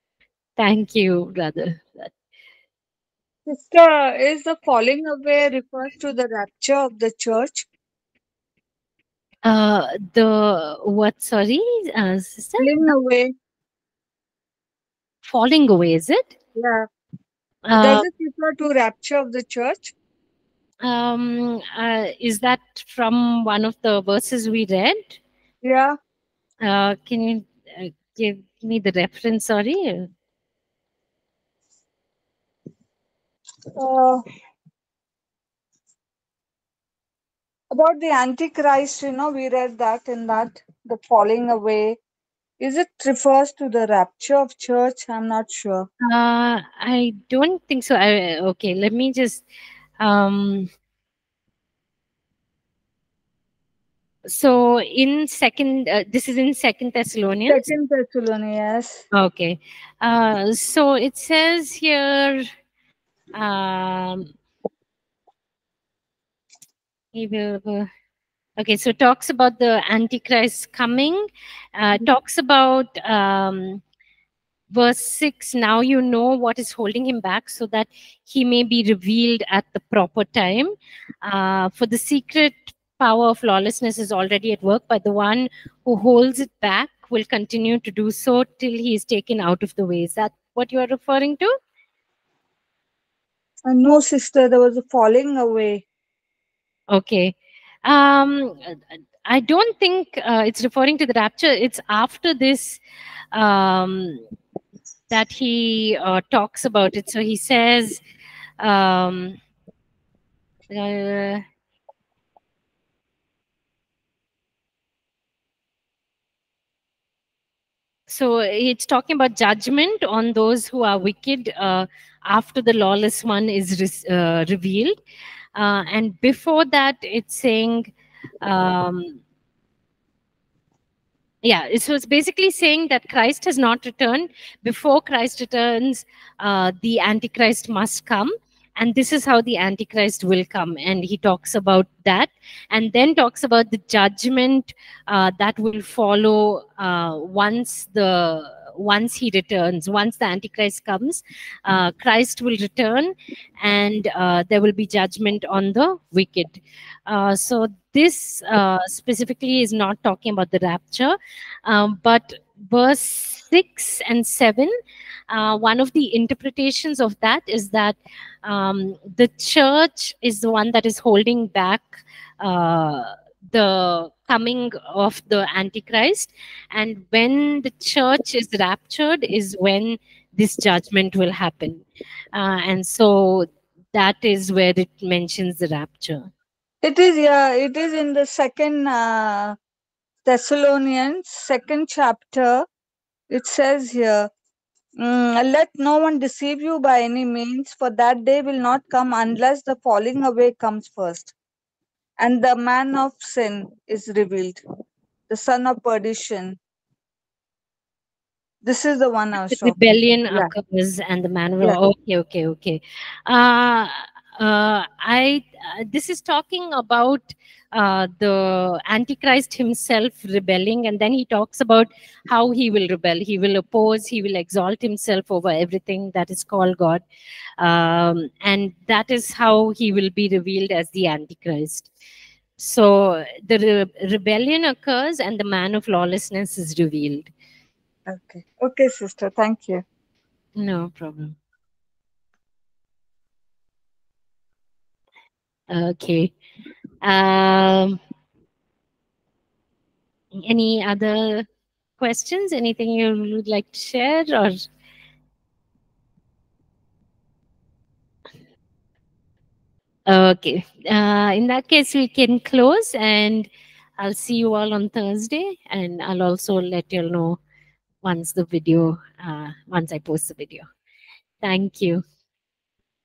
Thank you, brother. Sister, is the falling away refers to the rapture of the church? Uh, the what? Sorry, uh, sister. Falling away. Falling away, is it? Yeah. Uh, Does it refer to rapture of the church? um, uh, is that from one of the verses we read? Yeah. Uh, can you uh, give me the reference? Sorry. Uh, about the Antichrist, you know, we read that in that the falling away. Is it refers to the rapture of church? I'm not sure. Uh, I don't think so. I, okay, let me just. Um, so in second, uh, this is in Second Thessalonians. Second Thessalonians. Okay. Uh, so it says here. Um, he will. Okay, so it talks about the Antichrist coming. Uh, talks about um, verse 6 now you know what is holding him back so that he may be revealed at the proper time uh, for the secret power of lawlessness is already at work but the one who holds it back will continue to do so till he is taken out of the way is that what you are referring to Uh, no, sister, there was a falling away. okay Um, I don't think uh, it's referring to the rapture. It's after this um, that he uh, talks about it. So he says, um, uh, so it's talking about judgment on those who are wicked uh, after the lawless one is uh, revealed. Uh, and before that, it's saying, um, yeah, so it's basically saying that Christ has not returned. Before Christ returns, uh, the Antichrist must come. And this is how the Antichrist will come. And he talks about that and then talks about the judgment uh, that will follow uh, once the once he returns once the antichrist comes uh, christ will return and uh, there will be judgment on the wicked. Uh, so this uh, specifically is not talking about the rapture um, but verse 6 and 7 uh, one of the interpretations of that is that um, the church is the one that is holding back uh, the coming of the antichrist and when the church is raptured is when this judgment will happen uh, and so that is where it mentions the rapture It is, yeah, it is in the second uh, Thessalonians, second chapter. It says here, mm, let no one deceive you by any means, for that day will not come unless the falling away comes first. And the man of sin is revealed, the son of perdition. This is the one I was the rebellion Yeah. occurs and the man of Yeah. okay okay okay uh, uh, i uh, this is talking about uh, the antichrist himself rebelling and then he talks about how he will rebel he will oppose he will exalt himself over everything that is called god um, and that is how he will be revealed as the antichrist so the re- rebellion occurs and the man of lawlessness is revealed Okay. Okay, sister. Thank you. no problem Okay. Um, any other questions? Anything you would like to share or? Okay. Uh, in that case, we can close and I'll see you all on Thursday and I'll also let you know once the video, uh, once I post the video. Thank you.